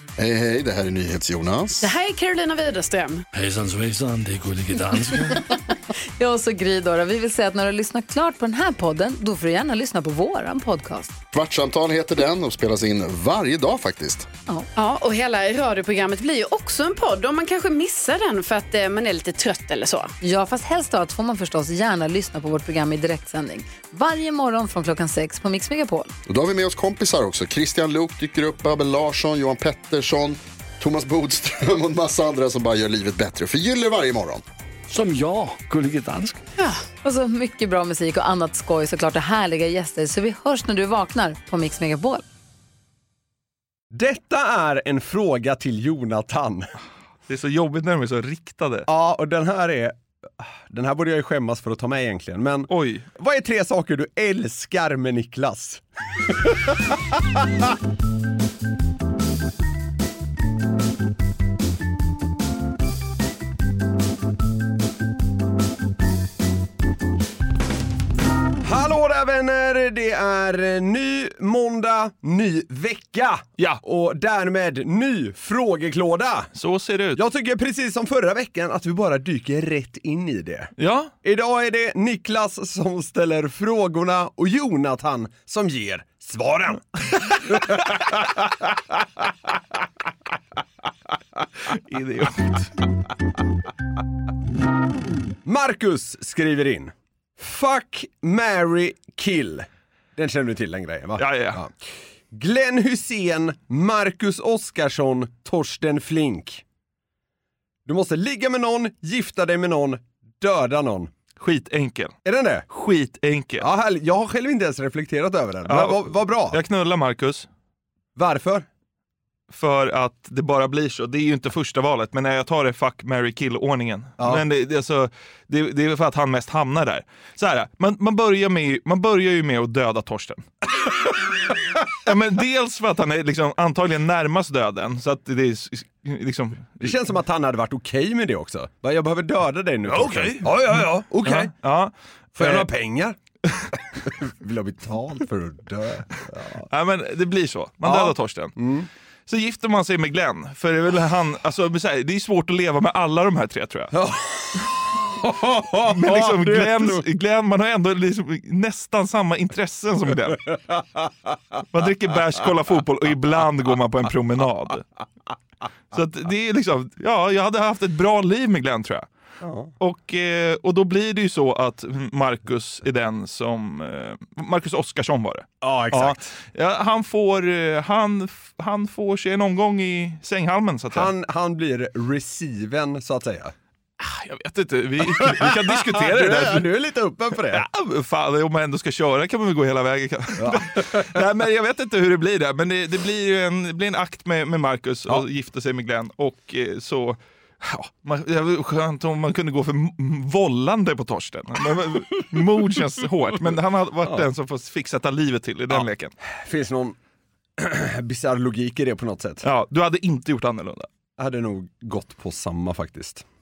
Eh, hej, det här är NyhetsJonas. Det här är Carolina Widerström. Hejsan svejsan, det är Gullige Dansken. Jag och så Gry Dora. Vi vill säga att när du har lyssnat klart på den här podden, då får du gärna lyssna på våran podcast. Kvartsamtal heter den och spelas in varje dag faktiskt. Ja, och hela radioprogrammet blir ju också en podd och man kanske missar den för att eh, man är lite trött eller så. Ja, fast helst av allt får man förstås gärna lyssna på vårt program i direktsändning. Varje morgon från klockan sex på Mix Megapol. Och då har vi med oss kompisar också. Christian Luuk dyker upp, Abel Larsson, Johan Pettersson, Thomas Bodström och en massa andra som bara gör livet bättre och förgyller varje morgon. Som jag, Gullige Dansken. Och så mycket bra musik och annat skoj såklart och härliga gäster. Så vi hörs när du vaknar på Mix Megapol. Detta är en fråga till Jonathan. Det är så jobbigt när de är så riktade. Ja, och den här är... Den här borde jag ju skämmas för att ta med egentligen, men... Oj. Vad är tre saker du älskar med Niklas? Hallå där vänner! Det är eh, ny måndag, ny vecka. Ja. Och därmed ny frågeklåda. Så ser det ut. Jag tycker precis som förra veckan att vi bara dyker rätt in i det. Ja, Idag är det Niklas som ställer frågorna och Jonathan som ger svaren. idiot. Marcus skriver in. Fuck, marry, kill. Den känner du till den grejen va? Ja, ja, ja. Glenn Hussein, Marcus Oskarsson, Torsten Flink. Du måste ligga med någon, gifta dig med någon, döda någon. Skitenkel. Är den det? Skitenkel. Ja, härligt. jag har själv inte ens reflekterat över den. Ja. Men Vad vad bra. Jag knullar Marcus Varför? för att det bara blir så. Det är ju inte första valet, men när jag tar det fuck, marry, kill-ordningen. Ja. Men det, det, är så, det, det är för att han mest hamnar där. Så här, man, man, börjar med, man börjar ju med att döda Torsten. ja, men dels för att han är liksom, antagligen närmast döden, så att det är s- s- liksom... Det känns som att han hade varit okej med det också. Bara, Jag behöver döda dig nu. Torsten. Ja, ja, ja. Okej. Ja. Får jag Eh, några pengar? Vill ha betalt för att dö? Ja, men det blir så. Man Ja. Mm. dödar Torsten. Så gifter man sig med Glenn, för det är väl han, alltså, men så här, det är svårt att leva med alla de här tre tror jag. Men liksom du är Glenn, klok. Glenn, man har ändå liksom nästan samma intressen som Glenn. Man dricker bärs, kollar fotboll och ibland går man på en promenad. Så att det är liksom, ja, jag hade haft ett bra liv med Glenn tror jag. Och, eh, och då blir det ju så att Marcus är den som, eh, Marcus Oskarsson var det. Ja, exakt. Ja, han, får, eh, han, f- han får sig en omgång i sänghalmen så att säga. Han, han blir receiven så att säga. Jag vet inte, vi, vi kan diskutera det Du är, där. du är lite öppen för det. Ja, fan, om man ändå ska köra kan man väl gå hela vägen. kan- Nej, men jag vet inte hur det blir där, men det, det blir ju en, det blir en akt med, med Marcus och gifta sig med Glenn. Och eh, så... Ja, man, det var skönt om man kunde gå för m- m- vållande på Torsten. Men- men- Mord känns hårt, men han har varit den som får fixa ta livet till i den leken. Finns någon bisarr logik i det på något sätt? Ja, du hade inte gjort annorlunda. Jag hade nog gått på samma faktiskt.